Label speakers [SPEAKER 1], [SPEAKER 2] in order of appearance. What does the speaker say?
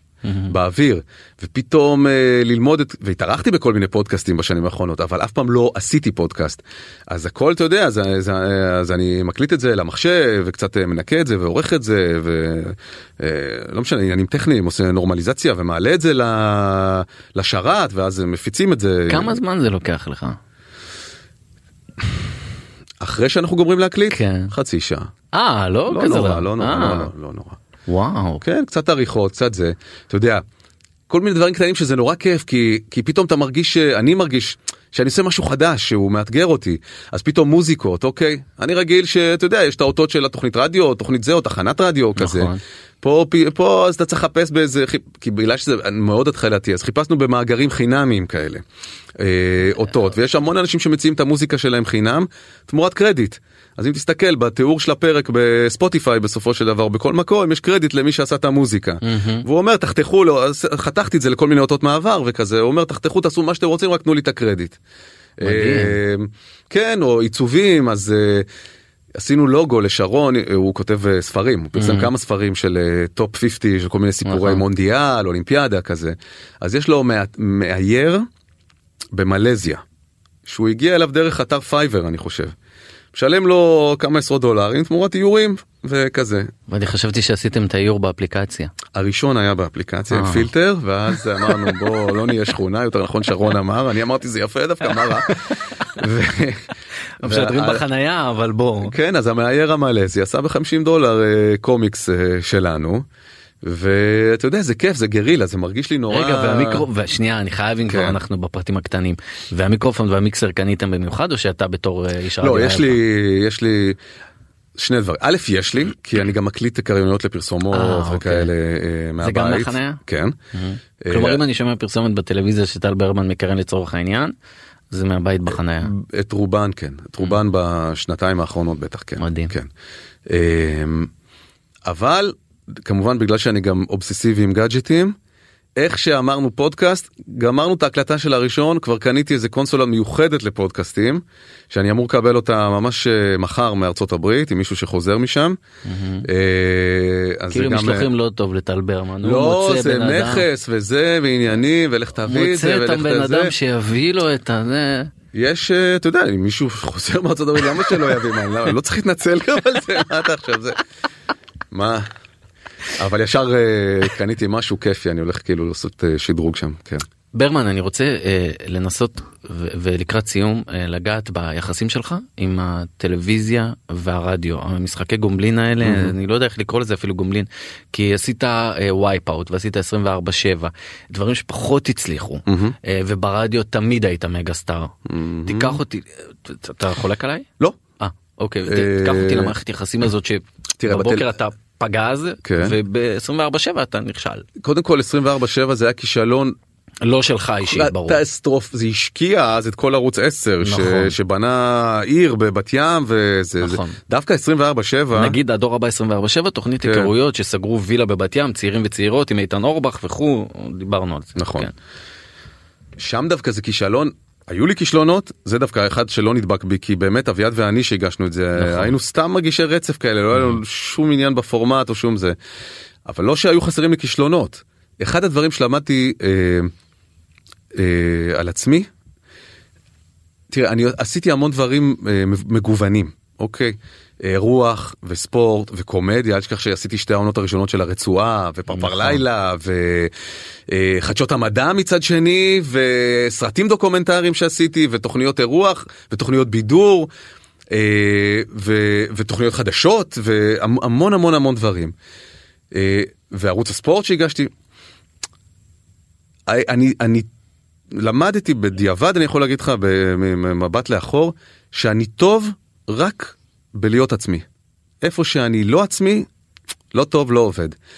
[SPEAKER 1] באוויר ופתאום אה, ללמוד את והתארחתי בכל מיני פודקאסטים בשנים האחרונות אבל אף פעם לא עשיתי פודקאסט אז הכל אתה יודע אז, אז, אז אני מקליט את זה למחשב וקצת אה, מנקה את זה ועורך את זה ולא משנה עניינים טכניים עושה נורמליזציה ומעלה את זה ל- לשרת ואז מפיצים את זה
[SPEAKER 2] כמה זמן זה לוקח לך?
[SPEAKER 1] אחרי שאנחנו גומרים להקליט
[SPEAKER 2] כן.
[SPEAKER 1] חצי שעה
[SPEAKER 2] אה לא
[SPEAKER 1] לא
[SPEAKER 2] כזה
[SPEAKER 1] נורא
[SPEAKER 2] רע.
[SPEAKER 1] לא נורא
[SPEAKER 2] אה,
[SPEAKER 1] לא נורא, לא נורא.
[SPEAKER 2] וואו.
[SPEAKER 1] כן קצת עריכות קצת זה אתה יודע כל מיני דברים קטנים שזה נורא כיף כי כי פתאום אתה מרגיש אני מרגיש שאני עושה משהו חדש שהוא מאתגר אותי אז פתאום מוזיקות אוקיי אני רגיל שאתה יודע יש את האותות של התוכנית רדיו או תוכנית זה או תחנת רדיו כזה.
[SPEAKER 2] נכון.
[SPEAKER 1] פה פ- פה אז אתה צריך לחפש באיזה כי בגלל שזה מאוד התחלתי אז חיפשנו במאגרים חינמיים כאלה אה, אותות ויש המון אנשים שמציעים את המוזיקה שלהם חינם תמורת קרדיט. אז אם תסתכל בתיאור של הפרק בספוטיפיי בסופו של דבר בכל מקום יש קרדיט למי שעשה את המוזיקה. והוא אומר תחתכו לו אז חתכתי את זה לכל מיני אותות מעבר וכזה הוא אומר תחתכו תעשו מה שאתם רוצים רק תנו לי את הקרדיט. אה, כן או עיצובים אז אה, עשינו לוגו לשרון אה, הוא כותב אה, ספרים הוא פרסם כמה ספרים של טופ 50 של כל מיני סיפורי
[SPEAKER 2] נכון.
[SPEAKER 1] מונדיאל אולימפיאדה כזה אז יש לו מא- מאייר במלזיה שהוא הגיע אליו דרך אתר פייבר אני חושב. משלם לו כמה עשרות דולרים תמורת איורים וכזה.
[SPEAKER 2] ואני חשבתי שעשיתם את האיור באפליקציה.
[SPEAKER 1] הראשון היה באפליקציה עם
[SPEAKER 2] אה.
[SPEAKER 1] פילטר ואז אמרנו בוא לא נהיה שכונה יותר נכון שרון אמר אני אמרתי זה יפה דווקא מה רע.
[SPEAKER 2] משדרים בחנייה אבל בוא.
[SPEAKER 1] כן אז המאייר המלזי עשה ב-50 דולר אה, קומיקס אה, שלנו. ואתה יודע זה כיף זה גרילה זה מרגיש לי נורא
[SPEAKER 2] רגע והמיקרו ושנייה אני חייב אם כבר
[SPEAKER 1] כן.
[SPEAKER 2] אנחנו בפרטים הקטנים והמיקרופון והמיקסר קניתם במיוחד או שאתה בתור אה, איש?
[SPEAKER 1] לא יש לי יש לי שני דברים א' יש לי כי אני גם מקליט קרייניות לפרסומות
[SPEAKER 2] אה, אוקיי.
[SPEAKER 1] וכאלה אה, מהבית.
[SPEAKER 2] גם מהחניה?
[SPEAKER 1] כן.
[SPEAKER 2] לך? כלומר אם אני שומע פרסומת בטלוויזיה שטל ברמן מקרן לצורך העניין זה מהבית בחנייה.
[SPEAKER 1] את רובן כן את רובן בשנתיים האחרונות בטח כן
[SPEAKER 2] מדהים.
[SPEAKER 1] כן אבל כמובן בגלל שאני גם אובססיבי עם גאדג'טים איך שאמרנו פודקאסט גמרנו את ההקלטה של הראשון כבר קניתי איזה קונסולה מיוחדת לפודקאסטים שאני אמור לקבל אותה ממש אה, מחר מארצות הברית עם מישהו שחוזר משם. אה,
[SPEAKER 2] כאילו
[SPEAKER 1] זה
[SPEAKER 2] משלוחים לא טוב לטל ברמן.
[SPEAKER 1] לא זה
[SPEAKER 2] בן אדם-
[SPEAKER 1] מכס וזה ועניינים ולך תביא את זה
[SPEAKER 2] מוצא את
[SPEAKER 1] ולך
[SPEAKER 2] הבן. אדם שיביא לו את הזה.
[SPEAKER 1] יש אה, אתה יודע אם מישהו חוזר מארצות הברית למה שלא יביא מה לא, לא צריך להתנצל גם על זה מה אתה עכשיו זה. מה. אבל ישר אה, קניתי משהו כיפי אני הולך כאילו לעשות אה, שדרוג שם כן.
[SPEAKER 2] ברמן אני רוצה אה, לנסות ו- ולקראת סיום אה, לגעת ביחסים שלך עם הטלוויזיה והרדיו המשחקי גומלין האלה
[SPEAKER 1] מהמם.
[SPEAKER 2] אני לא יודע איך לקרוא לזה אפילו גומלין כי עשית וייפ אאוט ועשית 24 7 דברים שפחות הצליחו
[SPEAKER 1] מהמם.
[SPEAKER 2] אה, וברדיו תמיד היית מגה סטאר
[SPEAKER 1] מהמם.
[SPEAKER 2] תיקח אותי אתה- חולק עליי?
[SPEAKER 1] לא.
[SPEAKER 2] אה אוקיי
[SPEAKER 1] אה,
[SPEAKER 2] תיקח אותי למערכת יחסים הזאת שבבוקר אתה פגז
[SPEAKER 1] כן.
[SPEAKER 2] וב-24 7 אתה נכשל
[SPEAKER 1] קודם כל 24/7 זה היה כישלון
[SPEAKER 2] לא שלך אישית ברור.
[SPEAKER 1] קטסטרוף זה השקיע אז את כל ערוץ 10 ש-
[SPEAKER 2] נכון.
[SPEAKER 1] שבנה עיר בבת ים וזה זה-
[SPEAKER 2] נכון.
[SPEAKER 1] דווקא 24/7
[SPEAKER 2] נגיד הדור הבא 24 7 תוכנית
[SPEAKER 1] כן.
[SPEAKER 2] היכרויות שסגרו וילה בבת ים צעירים וצעירות עם איתן אורבך וכו' דיברנו על זה.
[SPEAKER 1] נכון.
[SPEAKER 2] כן.
[SPEAKER 1] שם דווקא זה כישלון היו לי כישלונות, זה דווקא אחד שלא נדבק בי, כי באמת אביעד ואני שהגשנו את זה,
[SPEAKER 2] נכון.
[SPEAKER 1] היינו סתם מגישי רצף כאלה, לא היה לנו שום עניין בפורמט או שום זה. אבל לא שהיו חסרים לי כישלונות. אחד הדברים שלמדתי אה, אה, על עצמי, תראה, אני עשיתי המון דברים אה, מגוונים, אוקיי? אה, רוח וספורט וקומדיה, אל תשכח שעשיתי שתי העונות הראשונות של הרצועה ופרפר
[SPEAKER 2] נכון.
[SPEAKER 1] לילה וחדשות המדע מצד שני וסרטים דוקומנטריים שעשיתי ותוכניות אירוח ותוכניות בידור אה, ו- ותוכניות חדשות והמון המון המון דברים. אה, וערוץ הספורט שהגשתי. אה, אני, אני למדתי בדיעבד, אני יכול להגיד לך במבט לאחור, שאני טוב רק בלהיות עצמי. איפה שאני לא עצמי, לא טוב, לא עובד.